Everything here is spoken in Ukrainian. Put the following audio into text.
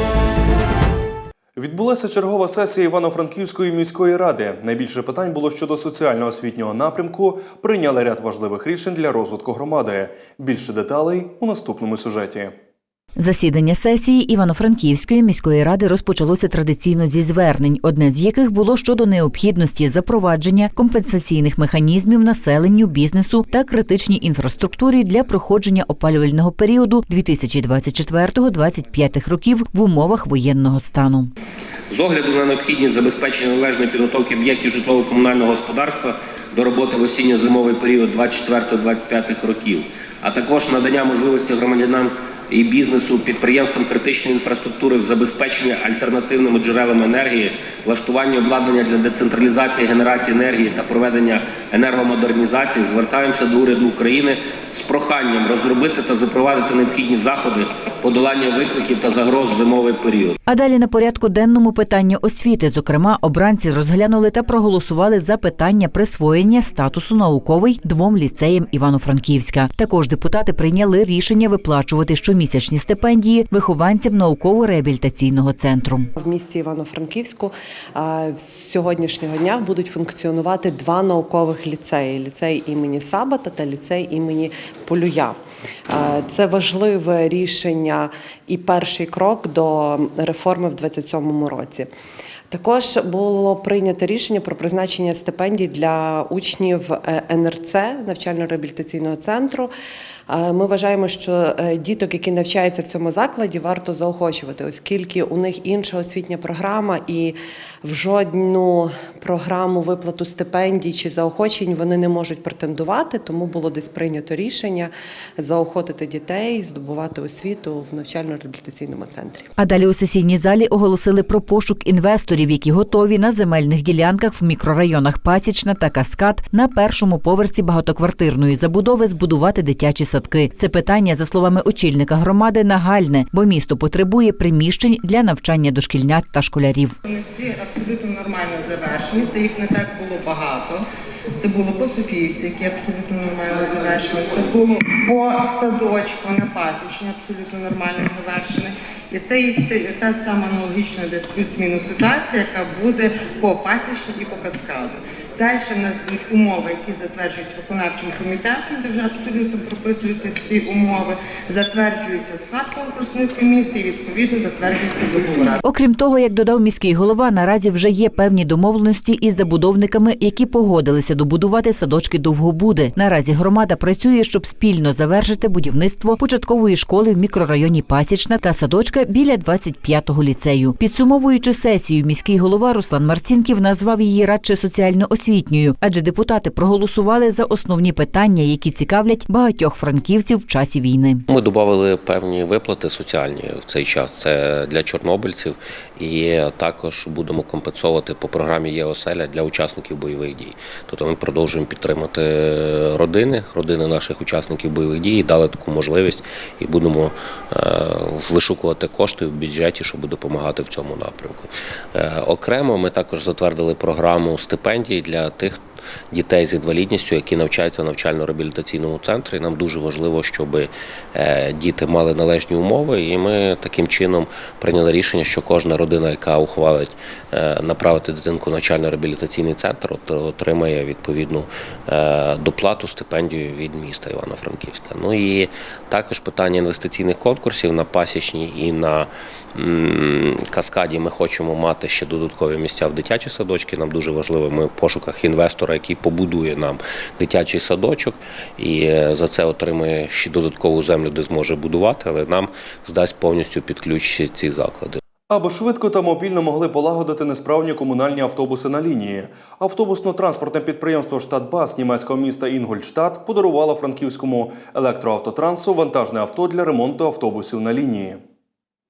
Відбулася чергова сесія Івано-Франківської міської ради. Найбільше питань було щодо соціально-освітнього напрямку. Прийняли ряд важливих рішень для розвитку громади. Більше деталей у наступному сюжеті. Засідання сесії Івано-Франківської міської ради розпочалося традиційно зі звернень, одне з яких було щодо необхідності запровадження компенсаційних механізмів населенню, бізнесу та критичній інфраструктурі для проходження опалювального періоду 2024-2025 років в умовах воєнного стану. З огляду на необхідність забезпечення належної підготовки об'єктів житлово-комунального господарства до роботи в осінньо-зимовий період 24-25 років, а також надання можливості громадянам і бізнесу підприємствам критичної інфраструктури в забезпечення альтернативними джерелами енергії, влаштування обладнання для децентралізації генерації енергії та проведення енергомодернізації, звертаємося до уряду України з проханням розробити та запровадити необхідні заходи подолання викликів та загроз в зимовий період. А далі на порядку денному питання освіти. Зокрема, обранці розглянули та проголосували за питання присвоєння статусу науковий двом ліцеям Івано-Франківська. Також депутати прийняли рішення виплачувати щомісячні стипендії вихованцям науково-реабілітаційного центру. В місті Івано-Франківську з сьогоднішнього дня будуть функціонувати два наукових ліцеї: ліцей імені Сабата та ліцей імені Полюя. Це важливе рішення і перший крок до реформи в 2027 році. Також було прийнято рішення про призначення стипендій для учнів е, НРЦ навчально-реабілітаційного центру. Ми вважаємо, що е, діток, які навчаються в цьому закладі, варто заохочувати, оскільки у них інша освітня програма, і в жодну програму виплату стипендій чи заохочень вони не можуть претендувати. Тому було десь прийнято рішення заохотити дітей, здобувати освіту в навчально-реабілітаційному центрі. А далі у сесійній залі оголосили про пошук інвесторів, які готові на земельних ділянках в мікрорайонах Пасічна та Каскад на першому поверсі багатоквартирної забудови збудувати дитячі садки. Це питання, за словами очільника громади, нагальне, бо місто потребує приміщень для навчання дошкільнят та школярів. Вони всі абсолютно нормально завершені. Це їх не так було багато. Це було по Софіївці, які абсолютно нормально завершені. Це було по садочку на пасічні, абсолютно нормально завершені. І це і та сама аналогічна десь плюс-мінус ситуація, яка буде по пасічні і по каскаду. Далі в нас будуть умови, які затверджують виконавчим комітетом, де вже абсолютно прописуються всі умови, затверджується склад конкурсної комісії, відповідно затверджується договори. Окрім того, як додав міський голова, наразі вже є певні домовленості із забудовниками, які погодилися добудувати садочки Довгобуди. Наразі громада працює, щоб спільно завершити будівництво початкової школи в мікрорайоні Пасічна та садочка біля 25-го ліцею. Підсумовуючи сесію, міський голова Руслан Марцінків назвав її радше соціально-освітньою, адже депутати проголосували за основні питання, які цікавлять багатьох франківців в часі війни. Ми додали певні виплати соціальні в цей час. Це для чорнобильців, і також будемо компенсувати по програмі «Є оселя» для учасників бойових дій. Тобто ми продовжуємо підтримати родини, родини наших учасників бойових дій, і дали таку можливість, і будемо е, вишукувати кошти в бюджеті, щоб допомагати в цьому напрямку. Е, Окремо ми також затвердили програму стипендій для тих. Дітей з інвалідністю, які навчаються в навчально-реабілітаційному центрі. Нам дуже важливо, щоб е, діти мали належні умови, і ми таким чином прийняли рішення, що кожна родина, яка ухвалить е, направити дитинку в навчально-реабілітаційний центр, отримає відповідну е, доплату стипендію від міста Івано-Франківська. Ну і також питання інвестиційних конкурсів на пасічній і на каскаді. Ми хочемо мати ще додаткові місця в дитячі садочки. Нам дуже важливо. Ми в пошуках інвестора, який побудує нам дитячий садочок, і е, за це отримає ще додаткову землю, де зможе будувати, але нам здасть повністю під ключ ці заклади. Аби швидко та мобільно могли полагодити несправні комунальні автобуси на лінії. Автобусно-транспортне підприємство «Штатбас» німецького міста Інгольштадт подарувало франківському електроавтотрансу вантажне авто для ремонту автобусів на лінії.